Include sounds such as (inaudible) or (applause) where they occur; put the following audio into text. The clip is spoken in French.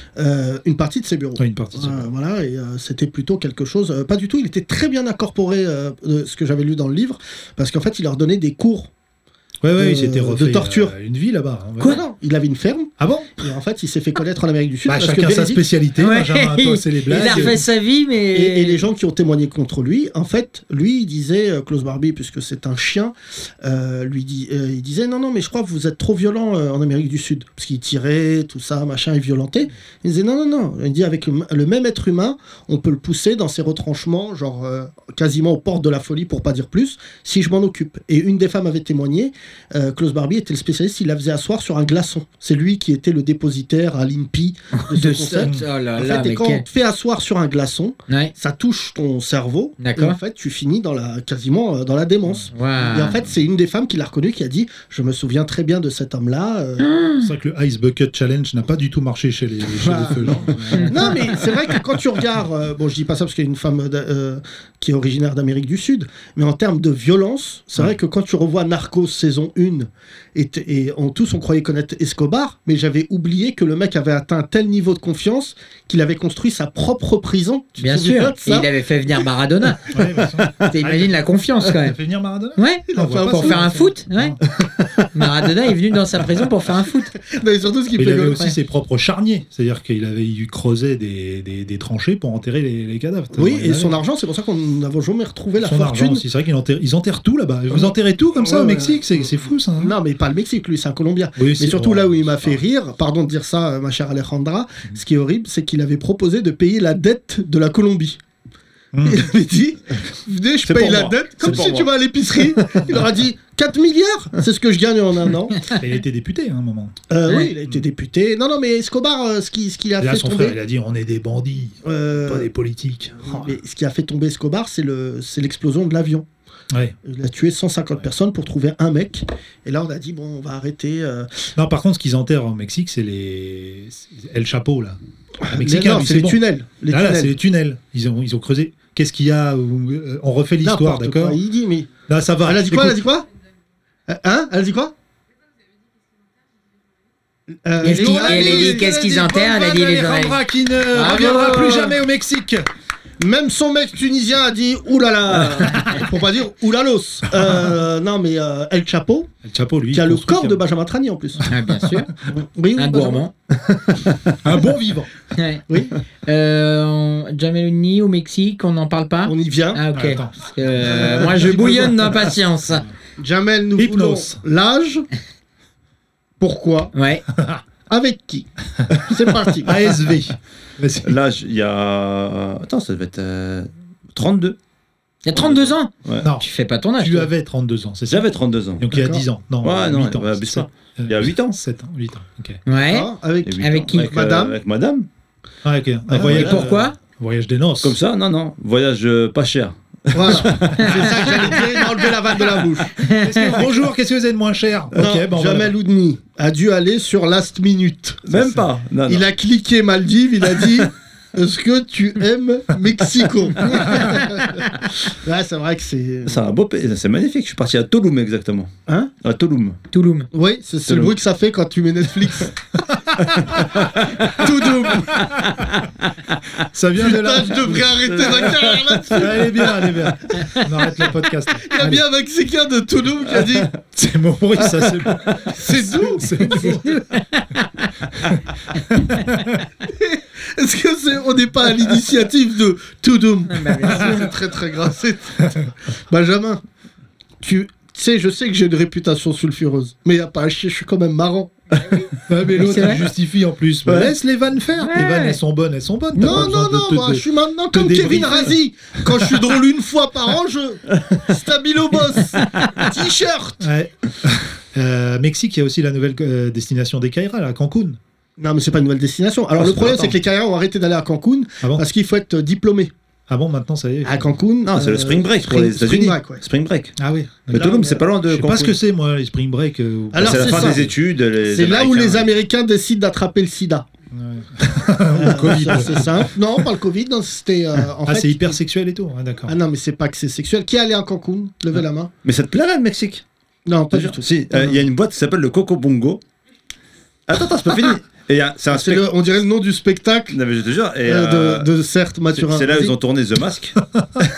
Euh, une partie de ses bureaux. Enfin, une partie de ses Euh, bureaux. voilà, et euh, c'était plutôt quelque chose. euh, pas du tout, il était très bien incorporé, euh, de ce que j'avais lu dans le livre, parce qu'en fait, il leur donnait des cours. Ouais, ouais, de- il s'était de refait torture. euh, une vie là-bas. hein, ouais. Quoi non, Il avait une ferme, Ah bon et en fait, il s'est fait connaître en Amérique du Sud. bah, parce Chacun que sa Benedict- spécialité. Ouais. Benjamin, toi, c'est les Il a blagues. refait sa vie, mais. Et, et les gens qui ont témoigné contre lui, en fait, lui, il disait, euh, Klaus Barbie, puisque c'est un chien, euh, lui dit, euh, il disait Non, non, mais je crois que vous êtes trop violent euh, en Amérique du Sud. Parce qu'il tirait, tout ça, machin, il violentait. Il disait Non, non, non. Il dit Avec le, m- le même être humain, on peut le pousser dans ses retranchements, genre euh, quasiment aux portes de la folie, pour pas dire plus, si je m'en occupe. Et une des femmes avait témoigné euh, Klaus Barbie était le spécialiste, il la faisait asseoir sur un glaçon. C'est lui qui était le dépositaire à l'INPI (laughs) de ce de ça. concept. Oh là En là, fait, et mais quand quel- on te fait asseoir sur un glaçon, Ouais. ça touche ton cerveau. Et D'accord. Ah. en fait, tu finis dans la, quasiment euh, dans la démence. Waouh. Et en fait, c'est une des femmes qui l'a reconnu qui a dit Je me souviens très bien de cet homme-là. euh. C'est vrai que le Ice Bucket Challenge n'a pas du tout marché chez les, chez Bah, les feux. non. non, mais c'est vrai que quand tu regardes, euh, bon, je dis pas ça parce qu'il y a une femme d'a- euh, qui est originaire d'Amérique du Sud, mais en termes de violence, c'est Ouais. vrai que quand tu revois Narcos saison 1, et, t- et on, tous on croyait connaître Escobar, mais j'avais oublié que le mec avait atteint un tel niveau de confiance qu'il avait construit sa propre prison. Tu te Bien souviens sûr. de Et ça il avait fait venir (laughs) Maradona. Ouais, mais ça, T'imagines la confiance, quand ça (laughs) même. fait venir Maradona Ouais, en voit Ah, pas pour ça. faire un foot. (laughs) Ouais. Maradona est venu dans sa prison pour faire un foot. Mais surtout ce qui Mais il fait avait le- aussi ses propres charniers, c'est-à-dire qu'il avait il creusait des, des, des tranchées pour enterrer les, les cadavres. Oui, Il et avait son argent, c'est pour ça qu'on n'avons jamais retrouvé la son argent fortune. aussi. C'est vrai qu'ils enterrent, ils enterrent tout là-bas. Vous enterrez tout comme ça Ouais, au ouais. Mexique, c'est c'est fou ça. hein. Non, mais pas le Mexique, lui, c'est un Colombien. Oui, Mais c'est- surtout bon, là où il m'a c'est Mm. fait pas- rire, pardon de dire ça, euh, ma chère Alejandra, ce qui est horrible, c'est qu'il avait proposé de payer la dette de la Colombie. Mm. Il (laughs) avait dit, venez, je C'est paye pour la moi. dette, comme C'est si pour tu vas à l'épicerie. Il leur a dit 4 milliards, c'est ce que je gagne en un an. Et Ah, Il était député hein, à un moment. Euh, Ouais. Oui, il a été député. Non, non, mais Escobar, euh, ce qui- ce qu'il a Et là, fait son frère, tomber. il a dit on est des bandits, euh, pas des politiques. Oh, mais ce qui a fait tomber Escobar, c'est le- c'est l'explosion de l'avion. ouais. Il a tué 150 Ouais. personnes pour trouver un mec. Et là, on a dit, bon, on va arrêter. euh, Oh. Non, par contre, ce qu'ils enterrent au Mexique, c'est les c'est El Chapo là. Les les- Mexicains, Ah, non, lui, c'est Ah, c'est les bon. Ah, tunnels. Les Là, là, tunnels. c'est les tunnels. Ils ont ils ont creusé. Qu'est-ce qu'il y a où- euh, On refait l'histoire, N'importe d'accord Ah, quoi. Il dit, mais. Là, ça va. elle a dit quoi Elle a Écoute, dit quoi Euh, Hein Elle a dit quoi Euh, Qu'est-ce les- qu'il- Ah, elle a les- dit qu'est-ce qu'ils enterrent, elle a dit Bonne les vanne, oreilles. Alejandra qui ne Bravo. reviendra plus jamais au Mexique. Même son mec tunisien a dit (laughs) oulala Pour pas dire oulalos Euh, Non, mais euh, El Chapo, El Chapo, lui, qui a il le construit corps de Benjamin Trani en plus. Ah, bien sûr. Oui, oui, Un Benjamin. gourmand. un bon vivant. Ouais. Oui. Euh, on- Jamel Uni au Mexique, on n'en parle pas On y vient. Ah, ok. Attends. (laughs) Euh, moi, je bouillonne d'impatience. Jamel, nous voulons Hypnose. l'âge. Pourquoi Ouais. Avec qui C'est parti. ASV. (laughs) Vas-y. L'âge, il y a. Attends, ça devait être. euh, 32. Il y a 32 ans Non, Tu fais pas ton âge. tu toi. avais 32 ans, c'est ça J'avais 32 ans. Donc il y a D'accord. 10 ans. Non, Ouais, 8 non, ans. bah, c'est bah, ça. Il y a 8 ans. 7 ans, 8 ans. Ok. Ouais. Ah, avec Il y a huit Avec ans. qui Madame Avec madame. Ah, ok. Un Ah, voyage, Et pourquoi euh, Voyage des noces. Comme ça, non, non. Voyage euh, pas cher. Voilà. C'est ça que j'allais dire, il m'a enlevé la vanne de la bouche. Qu'est-ce que- (laughs) Bonjour, qu'est-ce que vous avez de moins cher Non, bon, Jamel Oudni a dû aller sur Last Minute. Même pas. Ah, Non, non. Il a cliqué Maldives, il a dit Est-ce que tu aimes Mexico Ouais, c'est vrai que c'est. euh, C'est un beau pays, c'est magnifique. Je suis parti à Tulum exactement. Hein À Tulum. Touloum. Oui, c'est c'est le Touloum. bruit que ça fait quand tu mets Netflix. Tout double. voilà. (laughs) Ça vient de là. Putain, je devrais arrêter ma carrière là. Allez bien, allez bien. On arrête le podcast. Il y a Allez. bien un Mexicain de Toulouse qui a dit C'est mon bruit, ça c'est bon. C'est doux (laughs) C'est bon. Est-ce que c'est, on n'est pas à l'initiative de Toudoum C'est très très grave. c'est- Benjamin, tu tu sais, je sais que j'ai une réputation sulfureuse, mais y a pas à chier, je suis quand même marrant. Ouais, mais l'autre C'est vrai il justifie en plus. Mais Ouais. Laisse les vannes faire. Les Ouais. vannes elles sont bonnes, elles sont bonnes. T'as pas Non, besoin non, de non, te- moi, de- je suis maintenant te comme Kevin débriefer. Razi. Quand je suis drôle une fois par an, (laughs) je. Stabilo boss T-shirt Ouais. Euh, Mexique, il y a aussi la nouvelle euh, destination des Caïras, là, Cancun. Non, mais c'est pas une nouvelle destination. Alors, Ah, le c'est problème, pas c'est que les carrières ont arrêté d'aller à Cancun Ah bon, parce qu'il faut être euh, diplômé. ah bon maintenant ça y est. À Cancun. Non, Ah, c'est euh, le spring break pour spring- les spring États-Unis. break, ouais. Spring break. Ah oui. Mais D'accord. Tulum, c'est pas loin de. Je sais pas ce que c'est, moi, les spring break. euh, Alors, c'est la c'est fin ça. des études. les C'est là où les Américains. Américains décident d'attraper le sida. (laughs) ouais. Euh, ça, C'est simple. Non, pas le Covid. non, C'était euh, en Ah, fait. c'est hyper sexuel et tout. Ah, D'accord. Ah non, mais c'est pas que c'est sexuel. Qui est allé à Cancun Levez la main. Mais ça te plairait le Mexique Non, Ah. pas du tout. Si, euh, il y a une boîte qui s'appelle le Coco Bongo. Attends, attends, c'est pas fini. Et il y a- c'est un C'est spectacle. le- on dirait le nom du spectacle Non, mais je te jure. Et, euh, euh, de, de Certes c'est Mathurin. c'est là où Vas-y. ils ont tourné The Mask.